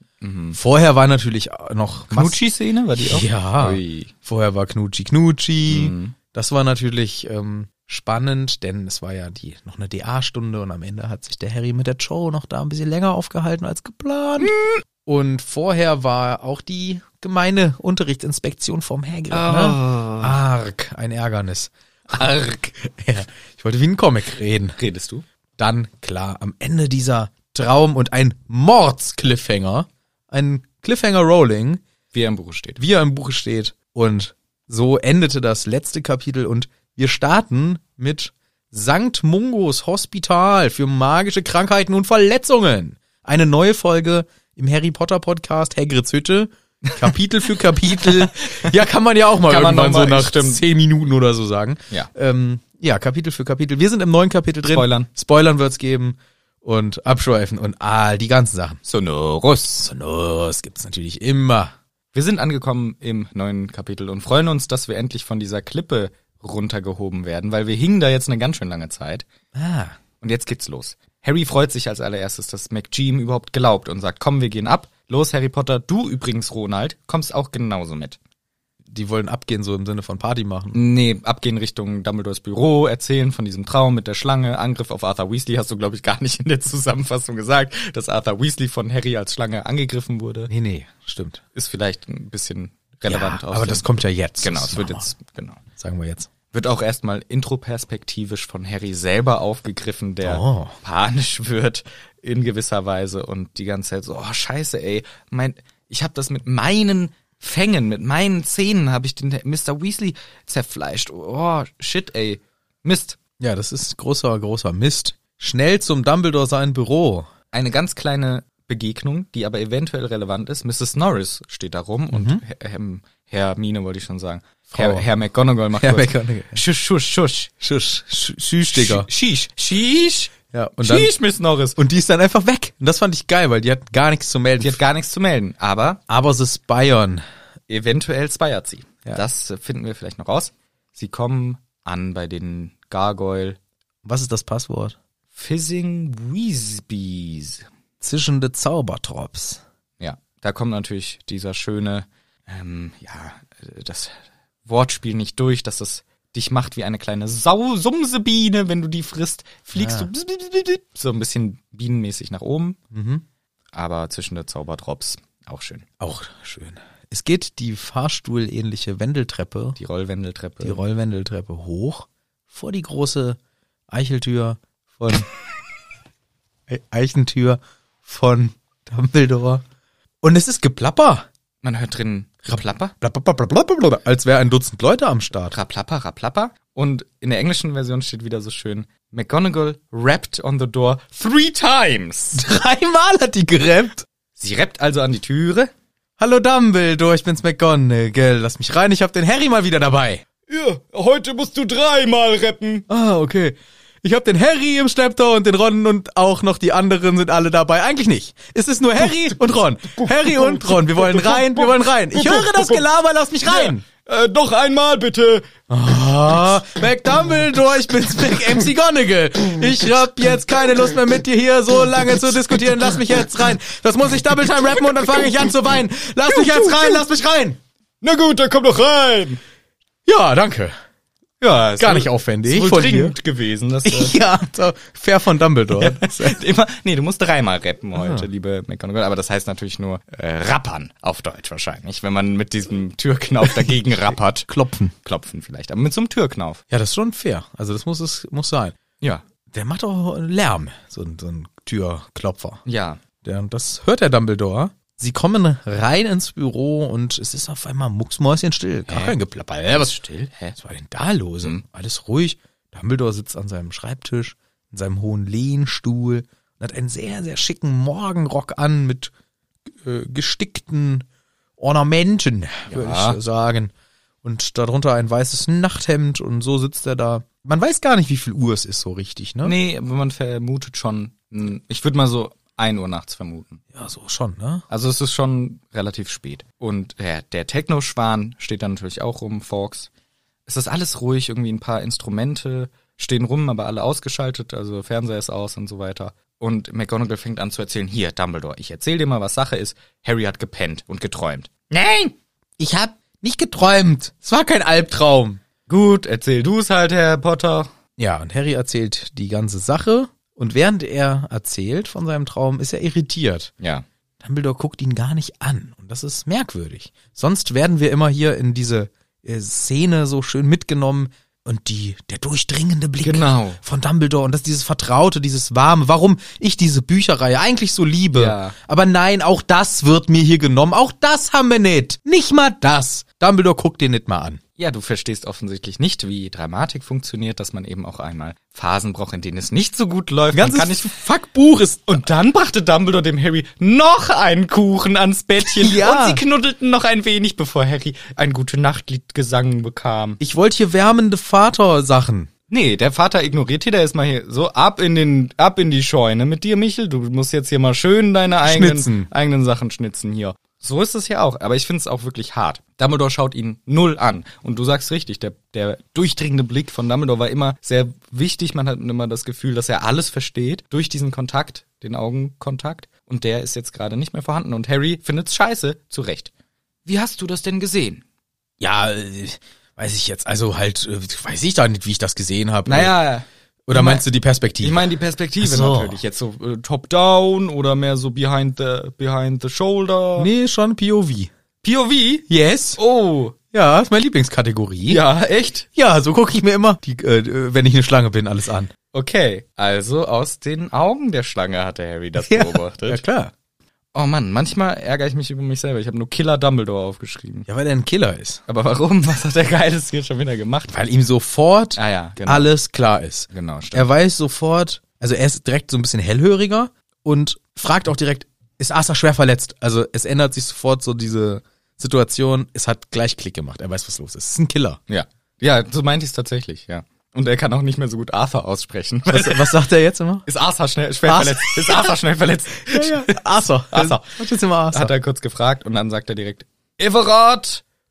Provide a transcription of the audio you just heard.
Mhm. Vorher war natürlich noch Mas- Knutschi-Szene war die auch? Ja. Ui. Mhm. Vorher war Knutschi Knutschi. Das war natürlich ähm, spannend, denn es war ja die noch eine DA-Stunde und am Ende hat sich der Harry mit der Joe noch da ein bisschen länger aufgehalten als geplant. Mhm. Und vorher war auch die gemeine Unterrichtsinspektion vom Hagrid. Ah. Ne? Arg, ein Ärgernis. Arg. Ja, ich wollte wie ein Comic reden Redest du? dann klar am Ende dieser Traum und ein Mords-Cliffhanger, ein Cliffhanger-Rolling, Wie er im Buch steht. wie er im Buch steht. Und so endete das letzte Kapitel und wir starten mit Sankt Mungos Hospital für magische Krankheiten und Verletzungen. Eine neue Folge im Harry Potter Podcast Hagrids Hütte. Kapitel für Kapitel. Ja, kann man ja auch mal Kann man irgendwann noch so mal, nach stimmt. zehn Minuten oder so sagen. Ja. Ähm, ja, Kapitel für Kapitel. Wir sind im neuen Kapitel drin. Spoilern. Spoilern wird's geben und abschweifen und all die ganzen Sachen. Sonorus. Sonos gibt's natürlich immer. Wir sind angekommen im neuen Kapitel und freuen uns, dass wir endlich von dieser Klippe runtergehoben werden, weil wir hingen da jetzt eine ganz schön lange Zeit. Ah. Und jetzt geht's los. Harry freut sich als allererstes, dass McGeam überhaupt glaubt und sagt, komm, wir gehen ab. Los, Harry Potter, du übrigens, Ronald, kommst auch genauso mit. die wollen abgehen, so im Sinne von Party machen. Nee, abgehen Richtung Dumbledores Büro, erzählen von diesem Traum mit der Schlange, Angriff auf Arthur Weasley, hast du, glaube ich, gar nicht in der Zusammenfassung gesagt, dass Arthur Weasley von Harry als Schlange angegriffen wurde. Nee, nee, stimmt. Ist vielleicht ein bisschen Ja, relevant aus. aber dem- das kommt ja jetzt. Genau, Das es wird machen jetzt, genau. wir. Sagen wir jetzt. Wird auch erstmal introperspektivisch von Harry selber aufgegriffen, der Oh. panisch wird in gewisser Weise und die ganze Zeit so, oh scheiße, ey, mein, ich habe das mit meinen Fängen, mit meinen Zähnen habe ich den Mr. Weasley zerfleischt. Oh, shit, ey. Mist. Ja, das ist großer, großer Mist. Schnell zum Dumbledore sein Büro. Eine ganz kleine Begegnung, die aber eventuell relevant ist. Mrs. Norris steht da rum Mhm. und Herr, ähm, Hermine wollte ich schon sagen. Herr, Herr McGonagall macht Herr kurz, McGonagall. Schusch, schusch, schusch. Schusch, Schüsch, Digga. Sheesh. Sheesh. Ja, und dann- Sheesh, Miss Norris. Und die ist dann einfach weg. Und das fand ich geil, weil die hat gar nichts zu melden. Die hat gar nichts zu melden, aber Aber sie ist Bayern. eventuell speiert sie. Ja. Das äh, finden wir vielleicht noch raus. Sie kommen an bei den Gargoyle Was ist das Passwort? Fizzing Weasbees. Zischende Zaubertrops. Ja, da kommt natürlich dieser schöne ähm, ja, äh, das Wortspiel nicht durch, dass das dich macht wie eine kleine Sau-Sumsebiene. Wenn du die frisst, fliegst Ja. du bzz, bzz, bzz, bzz, so ein bisschen bienenmäßig nach oben. Mhm. Aber zwischen der Zauberdrops auch schön. Auch schön. Es geht die fahrstuhlähnliche Wendeltreppe, Die Rollwendeltreppe. die Rollwendeltreppe hoch, vor die große Eicheltür von E- Eichentür von Dumbledore. Und es ist Geplapper. Man hört drin Raplapper, Blablabla, als wäre ein Dutzend Leute am Start. Raplapper, Raplapper. Und in der englischen Version steht wieder so schön, McGonagall rapped on the door three times. Dreimal hat die gerappt. Sie rappt also an die Türe. Hallo Dumbledore, ich bin's McGonagall. Lass mich rein, ich hab den Harry mal wieder dabei. Ja, heute musst du dreimal rappen. Ah, okay. Ich hab den Harry im Schlepptau und den Ron und auch noch die anderen sind alle dabei. Eigentlich nicht. Es ist nur Harry und Ron. Harry und Ron. Wir wollen rein, wir wollen rein. Ich höre das Gelaber, lass mich rein. Äh, noch einmal bitte. Ah, McDumbledore, ich bin's Mac McGonagall. Ich hab jetzt keine Lust mehr mit dir hier so lange zu diskutieren. Lass mich jetzt rein. Das muss ich Double Time rappen und dann fange ich an zu weinen. Lass mich jetzt rein, lass mich rein. Na gut, dann komm doch rein. Ja, danke. Ja, ist Gar wohl- nicht aufwendig Ist wohl von dringend gewesen. Dass, äh, Ja, so fair von Dumbledore. immer, nee, du musst dreimal rappen heute, liebe McGonagall. Aber das heißt natürlich nur äh, rappern auf Deutsch wahrscheinlich, wenn man mit diesem Türknauf dagegen rappert. Klopfen. Klopfen vielleicht, aber mit so einem Türknauf. Ja, das ist schon fair. Also das muss es muss sein. Ja. Der macht auch Lärm, so ein, so ein Türklopfer. Ja. Der, und das hört der Dumbledore. Sie kommen rein ins Büro und es ist auf einmal mucksmäuschenstill. Gar kein Geplapper. Hä, was, still? Hä? was war denn da los? Alles ruhig. Dumbledore sitzt an seinem Schreibtisch, in seinem hohen Lehnstuhl und hat einen sehr, sehr schicken Morgenrock an mit äh, gestickten Ornamenten, würde Ja. ich sagen. Und darunter ein weißes Nachthemd und so sitzt er da. Man weiß gar nicht, wie viel Uhr es ist so richtig, ne? Nee, aber man vermutet schon, hm, ich würde mal so 1 Uhr nachts vermuten. Ja, so schon, ne? Also es ist schon relativ spät. Und der, der Techno-Schwan steht da natürlich auch rum, Forks. Es ist alles ruhig, irgendwie ein paar Instrumente stehen rum, aber alle ausgeschaltet, also Fernseher ist aus und so weiter. Und McGonagall fängt an zu erzählen, hier, Dumbledore, ich erzähl dir mal, was Sache ist. Harry hat gepennt und geträumt. Nein! Ich hab nicht geträumt. Es war kein Albtraum. Gut, erzähl du es halt, Herr Potter. Ja, und Harry erzählt die ganze Sache. Und während er erzählt von seinem Traum, ist er irritiert. Ja. Dumbledore guckt ihn gar nicht an. Und das ist merkwürdig. Sonst werden wir immer hier in diese äh, Szene so schön mitgenommen. Und die, der durchdringende Blick Genau. von Dumbledore und das dieses Vertraute, dieses Warme, warum ich diese Bücherreihe eigentlich so liebe. Ja. Aber nein, auch das wird mir hier genommen. Auch das haben wir nicht. Nicht mal das. Dumbledore guckt den nicht mal an. Ja, du verstehst offensichtlich nicht, wie Dramatik funktioniert, dass man eben auch einmal Phasen braucht, in denen es nicht so gut läuft. Man kann nicht Fuckbuch ist. Und dann brachte Dumbledore dem Harry noch einen Kuchen ans Bettchen Ja. und sie knuddelten noch ein wenig, bevor Harry ein gute Nachtlied gesungen bekam. Ich wollte hier wärmende Vatersachen. Nee, der Vater ignoriert hier, der ist mal hier so ab in den ab in die Scheune mit dir, Michel, du musst jetzt hier mal schön deine eigenen Schnitzen. eigenen Sachen schnitzen hier. So ist es ja auch, aber ich finde es auch wirklich hart. Dumbledore schaut ihn null an und du sagst richtig, der der durchdringende Blick von Dumbledore war immer sehr wichtig, man hat immer das Gefühl, dass er alles versteht durch diesen Kontakt, den Augenkontakt und der ist jetzt gerade nicht mehr vorhanden und Harry findet's scheiße, zu Recht. Wie hast du das denn gesehen? Ja, äh, weiß ich jetzt. Also halt, äh, weiß ich da nicht, wie ich das gesehen habe. Naja, Oder meinst du die Perspektive? Ich meine die Perspektive Ach so. natürlich. Jetzt so äh, top down oder mehr so behind the behind the shoulder. nee, schon POV. POV? Yes. Oh, Ja, ist meine Lieblingskategorie. ja, echt? Ja, so gucke ich mir immer, die, äh, wenn ich eine Schlange bin, alles an. Okay, also aus den Augen der Schlange hatte Harry das Ja, beobachtet. klar. Oh Mann, manchmal ärgere ich mich über mich selber. Ich habe nur Killer Dumbledore aufgeschrieben. Ja, weil er ein Killer ist. Aber warum? Was hat der Geiles hier schon wieder gemacht? Weil ihm sofort Ah ja, genau. alles klar ist. Genau, stimmt. Er weiß sofort, also er ist direkt so ein bisschen hellhöriger und fragt auch direkt, ist Arthur schwer verletzt? Also es ändert sich sofort so diese Situation. Es hat gleich Klick gemacht. Er weiß, was los ist. Es ist ein Killer. Ja. Ja, so meinte ich es tatsächlich, ja. Und er kann auch nicht mehr so gut Arthur aussprechen. Was, was sagt er jetzt immer? Ist Arthur schnell, schwer Arthur. verletzt? Ist Arthur schnell verletzt? Arthur. Arthur. Sagt jetzt immer Arthur. Hat er kurz gefragt und dann sagt er direkt, Everard